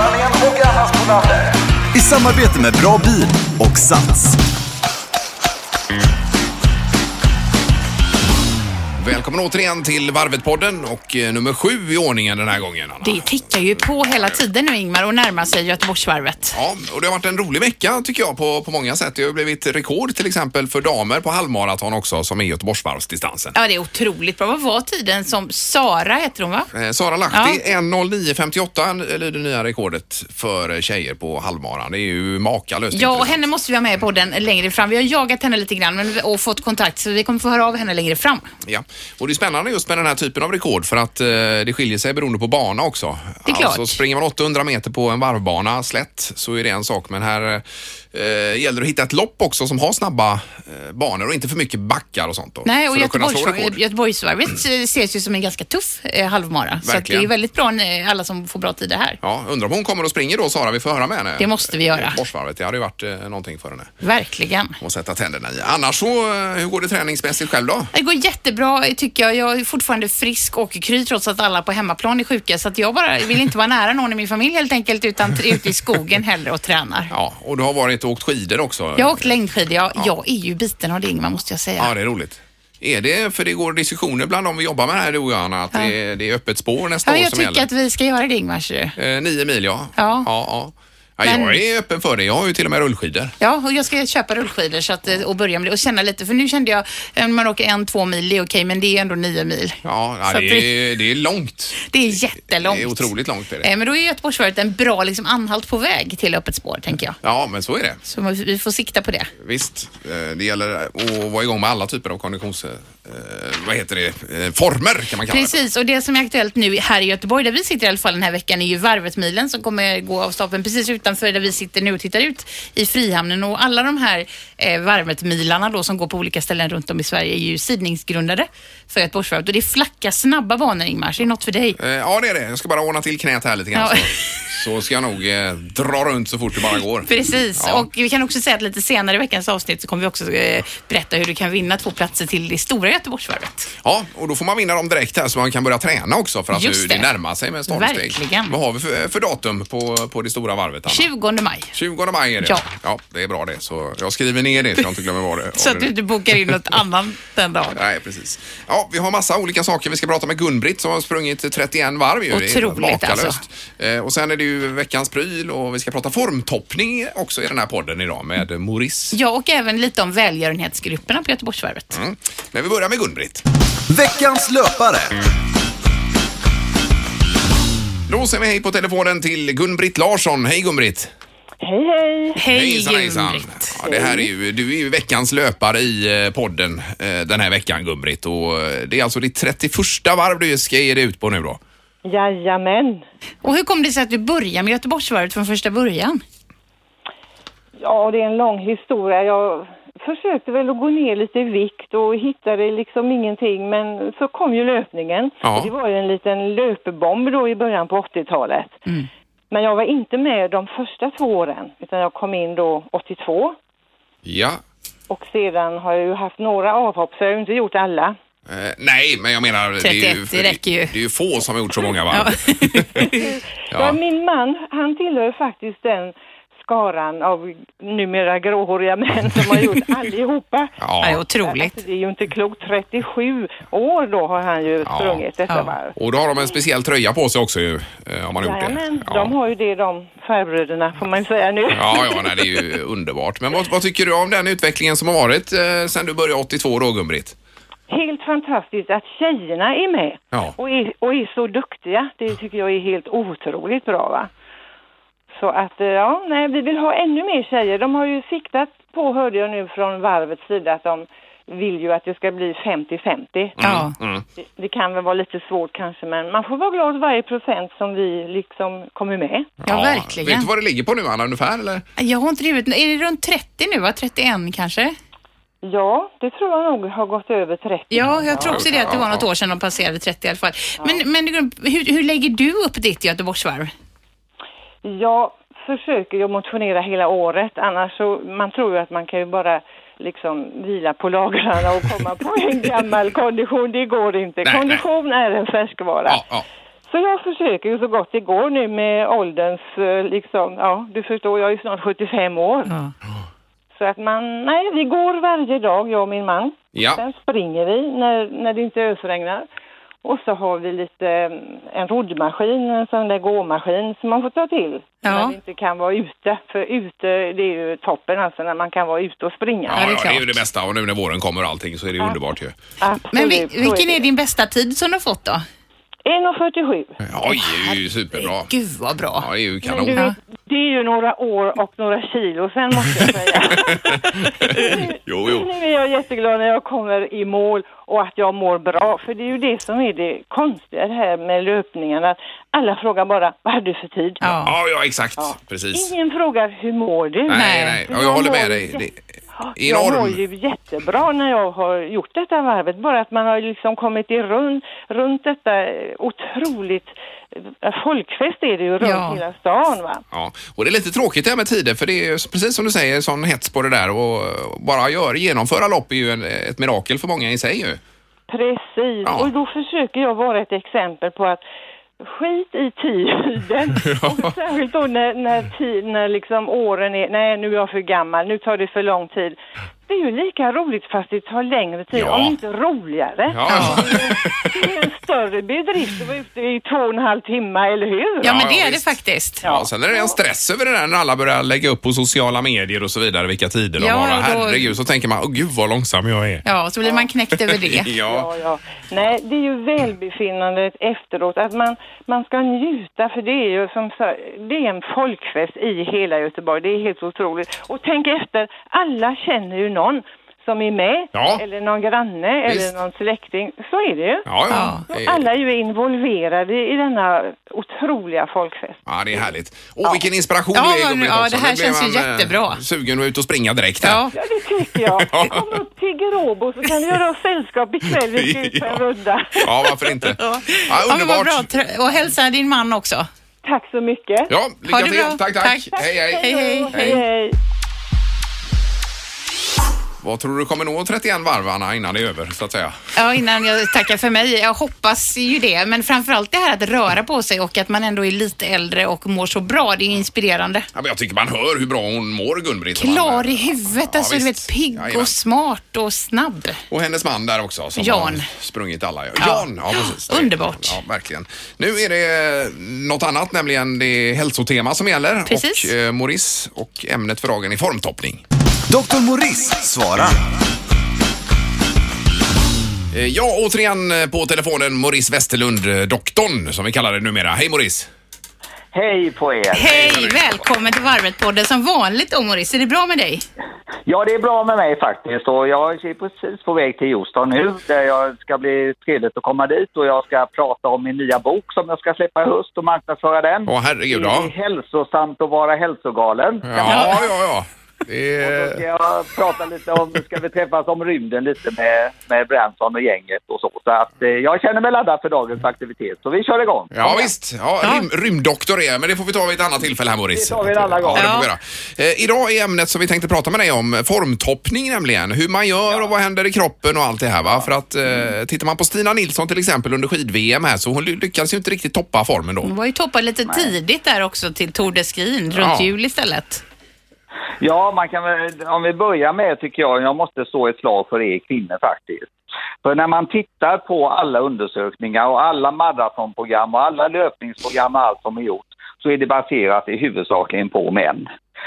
i samarbete med Bra Bil och Sats. Välkommen återigen till Varvet-podden och eh, nummer sju i ordningen den här gången. Anna. Det tickar ju på hela tiden nu Ingmar och närmar sig Göteborgsvarvet. Ja, och det har varit en rolig vecka tycker jag på, på många sätt. Det har ju blivit rekord till exempel för damer på halvmaraton också som är Göteborgsvarvsdistansen. Ja, det är otroligt bra. Vad var tiden som Sara heter hon va? Eh, Sara Lahti, 1.09.58 lyder nya rekordet för tjejer på halvmaran. Det är ju makalöst Ja, och intressant. henne måste vi ha med på den längre fram. Vi har jagat henne lite grann men, och fått kontakt så vi kommer få höra av henne längre fram. Ja, och det är spännande just med den här typen av rekord för att eh, det skiljer sig beroende på bana också. Det är klart. Alltså springer man 800 meter på en varvbana slätt så är det en sak, men här eh, gäller det att hitta ett lopp också som har snabba eh, banor och inte för mycket backar och sånt då, Nej, och för att kunna slå Göteborgs, rekord. Göteborgsvarvet eh, ses ju som en ganska tuff eh, halvmara. Så att det Verkligen. är väldigt bra när alla som får bra tider här. Ja, undrar om hon kommer och springer då Sara, vi får höra med henne. Det måste vi göra. Borsvarvet, det hade ju varit eh, någonting för henne Verkligen. att sätta tänderna i. Annars så, eh, hur går det träningsmässigt själv då? Det går jättebra tycker jag. Jag är fortfarande frisk och kry trots att alla på hemmaplan är sjuka. Så att jag bara vill inte vara nära någon i min familj helt enkelt utan är ute i skogen hellre och tränar. Ja, och du har varit och åkt skidor också. Jag har åkt längdskidor. Jag, jag är ju biten av det Ingmar måste jag säga. Ja, det är roligt. Är det, för det går diskussioner bland dem vi jobbar med här du och jag, Anna, att det, är, det är öppet spår nästa Ja, år jag som tycker gäller? att vi ska göra det Ingmar. ser du. Eh, nio mil, ja. Ja. ja, ja. ja Men- Jag är öppen för det. Jag har ju till och med rullskidor. Ja, och jag ska köpa rullskidor så att, eh, och börja med det och känna lite. För nu kände jag, eh, man åker en, två mil, det är okej, men det är ändå nio mil. Ja, Så ja att det, är, det är långt. Det är jättelångt. Det är otroligt långt. Är det. Eh, Men då är Göteborgsvarvet en bra liksom, anhalt på väg till öppet spår, tänker jag. Ja, men så är det. Så vi vi får sikta på det. Visst, eh, det gäller att vara igång med alla typer av konditions... eh, Vad heter det? Eh, Former kan man kalla det. Precis, och det som är aktuellt nu här i Göteborg, där vi sitter i alla fall den här veckan, är ju Varvetmilen som kommer gå av stapeln precis utanför där vi sitter nu och tittar ut i Frihamnen. Och alla de här eh, Varvetmilarna då som går på olika ställen runt om i Sverige är ju sidningsgrundade för Göteborgsvarvet. Och det är flacka, snabba banor, Ingmar, så det är något för dig. Eh, Ja, det är det. Jag ska bara ordna till knät här lite grann. Ja. Så, så ska jag nog eh, dra runt så fort det bara går. Precis, Ja. och vi kan också säga att lite senare i veckans avsnitt så kommer vi också eh, berätta hur du kan vinna två platser till det stora Göteborgsvarvet. Ja, och då får man vinna dem direkt här så man kan börja träna också för att Just nu, det. det. närmar sig med stormsteg. Verkligen. Vad har vi för, för datum på, på det stora varvet, Anna? 20 maj. 20 maj är det. Ja. ja. Det är bra det. Så jag skriver ner det så jag inte glömmer vad det Så vad att det- du inte bokar in något annat den dagen. Nej, precis. Ja, vi har massa olika saker. Vi ska prata med Gun-Britt som har sprungit 31 varv. Ju. Det är Otroligt, makalöst. alltså. Eh, Och sen är det ju veckans pryl och vi ska prata formtoppning också i den här podden idag med Maurice. Ja, och även lite om välgörenhetsgrupperna på Göteborgsvarvet. Mm. Men vi börjar med Gun-Britt. Veckans löpare. Då säger vi hej på telefonen till Gun-Britt Larsson. Hej Gun-Britt! Hej, hej! Hej Gun-Britt! Gun-Britt! Ja, det här är ju, du är ju veckans löpare i eh, podden eh, den här veckan Gun-Britt och eh, det är alltså ditt 31 varv du ska ge dig ut på nu då. Jajamän! Och hur kom det sig att du började med Göteborgsvarvet från första början? Ja, det är en lång historia. Jag försökte väl att gå ner lite i vikt och hittade liksom ingenting, men så kom ju löpningen. Ja. Och Det var ju en liten löpebomb då i början på 80-talet. Men jag var inte med de första två åren, utan jag kom in då 82. Ja. Och sedan har jag ju haft några avhopp, så jag har ju inte gjort alla. Eh, nej, men jag menar det är, ju, 31, det räcker ju. det är ju få som har gjort så många varv. Ja. min man, han tillhör faktiskt den skaran av numera gråhåriga män som har gjort allihopa. Ja, det är Ja. otroligt. Mm, Alltså, det är ju inte klokt. 37 år då har han ju Ja. sprungit detta Ja. varv. Och då har de en speciell tröja på sig också ju, eh, om man har gjort det. Jajamän, de har ju det de farbröderna får man ju säga nu. Ja, ja, nej, det är ju underbart. Men vad, vad tycker du om den utvecklingen som har varit eh, sen du började 82 då Gun-Britt? Helt fantastiskt att tjejerna är med Ja. och, är, och är så duktiga. Det tycker jag är helt otroligt bra va. Så att eh, ja, nej, vi vill ha ännu mer tjejer. De har ju siktat på, hörde jag nu från varvets sida, att de vill ju att det ska bli 50-50. mm. Ja. Det, det kan väl vara lite svårt kanske, men man får vara glad varje procent som vi liksom kommer med. ja, Vet du verkligen. vad det ligger på nu Anna ungefär eller? Jag har inte rivit, är det runt 30 nu va? 31 kanske? Ja, det tror jag nog har gått över 30. Ja, jag tror också det att det var Ja, något år sedan de passerade 30 i alla fall. Men, men Gun- hur, hur lägger du upp ditt Göteborgsvarv? Jag försöker ju motionera hela året, annars så man tror ju att man kan ju bara liksom vila på lagrarna och komma på en gammal kondition. Det går inte. Nej, nej. kondition är en färskvara. Ja, ja. Så jag försöker ju så gott det går nu med ålderns, eh, liksom, ja, du förstår, jag är ju snart 75 år. Mm. Ja. Så att man, nej, vi går varje dag, jag och min man. Ja, Sen springer vi när, när det inte ösregnar. Och så har vi lite eh, en roddmaskin, en sån där gåmaskin som man får ta till Ja. när vi inte kan vara ute. För ute, det är ju toppen alltså när man kan vara ute och springa. ja, det är ja, det är ju klart. det bästa och nu när våren kommer och allting så är det ju underbart ju. Absolut, Men vi, så vilken det. är din bästa tid som du har fått då? 1,47. Oj, det är ju superbra. Gud vad Ja, bra. det är ju Men du kanon. Ja. vet, det är ju några år och några kilo sen måste jag säga. Jo, jo. Nu är jag jätteglad när jag kommer i mål och att jag mår bra. För det är ju det som är det konstiga det här med löpningen. Att alla frågar bara, vad hade du för tid? Ja. Ja, ja, exakt. Precis. Ingen frågar, hur mår du? Nej, nej. Ja, jag håller med dig. Det är Jag mår enorm. ju jättebra när jag har gjort detta varvet. Bara att man har liksom kommit i rund, runt detta eh, otroligt... eh, Folkfest är det ju runt Ja. hela stan va. Ja, och det är lite tråkigt det här med tider för det är ju precis som du säger sån hets på det där och eh, bara gör, genomföra lopp är ju en, eh, ett mirakel för många i sig ju. Precis, Ja. och då försöker jag vara ett exempel på att skit i tiden. Och särskilt då när, när, ti- när liksom åren är, nej nu är jag för gammal, nu tar det för lång tid. Det är ju lika roligt fast det tar längre tid, Ja. om inte roligare. Ja, Det är en större bedrift att vara ute i två och en halv timme, eller hur? Ja, Ja, men det ja, är det visst. faktiskt. ja. sen är det en stress över det där när alla börjar lägga upp på sociala medier och så vidare vilka tider de Ja, har. då- Herregud, så tänker man, åh gud vad långsam jag är. Ja, så blir man knäckt över det. Ja, Ja, ja. Nej, det är ju välbefinnandet efteråt, att man, man ska njuta för det är ju som sa- det är en folkfest i hela Göteborg, det är helt otroligt. Och tänk efter, alla känner ju någon som är med, Ja. eller någon granne, Visst. eller någon släkting, så är det ju. ja. ja. Ja. Eh, Alla är ju involverade i denna otroliga folkfest. Ja, det är härligt. Åh, vilken inspiration Ja, du är, Gun-Britt, ja, också. det här Nu blev känns ju man, eh, jättebra. Sugen att ut och springa direkt här. Ja. Ja, det tycker jag. Kom upp till Gråbo så kan du göra oss sällskap ikväll, vi ska ut på en Ja. runda. Ja, varför inte? Ja, Ja, men vad underbart. bra. Trö- Och hälsa din man också. Tack så mycket. Ja, lycka Ha det till. bra. Tack, tack. Tack. Hej, hej. Hej, hej. Hej, hej. Vad tror du kommer nå 31 varv, Anna, innan det är över, så att säga? Ja, innan jag tackar för mig. Jag hoppas ju det, men framförallt det här att röra på sig och att man ändå är lite äldre och mår så bra. Det är inspirerande. Ja, men jag tycker man hör hur bra hon mår, Gun-Britt. eh, Klar i huvudet, Ja, alltså du visst. vet pigg Jajamän. och smart och snabb. Och hennes man där också som Jan. har sprungit alla. Ja. Jan, ja precis. Det- Underbart. Ja, verkligen. Nu är det eh, något annat, nämligen det är hälsotema som gäller. Precis. Och eh, Morris och ämnet för dagen är formtoppning. Dr. Morris svarar. Eh, ja, återigen eh, på telefonen Morris Westerlund, eh, doktorn som vi kallar det numera. Hej Morris! Hej på er! Hej, välkommen till Varvet-podden som vanligt då Morris. Är det bra med dig? Ja, det är bra med mig faktiskt och jag är precis på väg till Houston nu där jag ska bli trevligt att komma dit och jag ska prata om min nya bok som jag ska släppa i höst och marknadsföra den. Åh herregud, ja. Det är hälsosamt att vara hälsogalen. Ja, ja, ja. Det Då är... ska jag prata lite om, ska vi träffas om rymden lite med, med Branson och gänget och så. Så att eh, jag känner mig laddad för dagens aktivitet så vi kör igång. Ja visst, ja, rym, rymddoktor är jag, men det får vi ta vid ett annat tillfälle här Morris. Det tar vi en annan gång. Ja, det får vi Ja. göra. Eh, idag är ämnet som vi tänkte prata med dig om formtoppning nämligen. Hur man gör och vad händer i kroppen och allt det här va. För att eh, tittar man på Stina Nilsson till exempel under skid-VM här så hon ly- lyckades ju inte riktigt toppa formen då. Hon var ju toppad lite tidigt där också till Tour de Skien runt Ja. jul istället. Ja, man kan väl, om vi börjar med tycker jag, jag måste slå ett slag för er kvinnor faktiskt. För när man tittar på alla undersökningar och alla maratonprogram och alla löpningsprogram och allt som är gjort så är det baserat i huvudsakligen på män.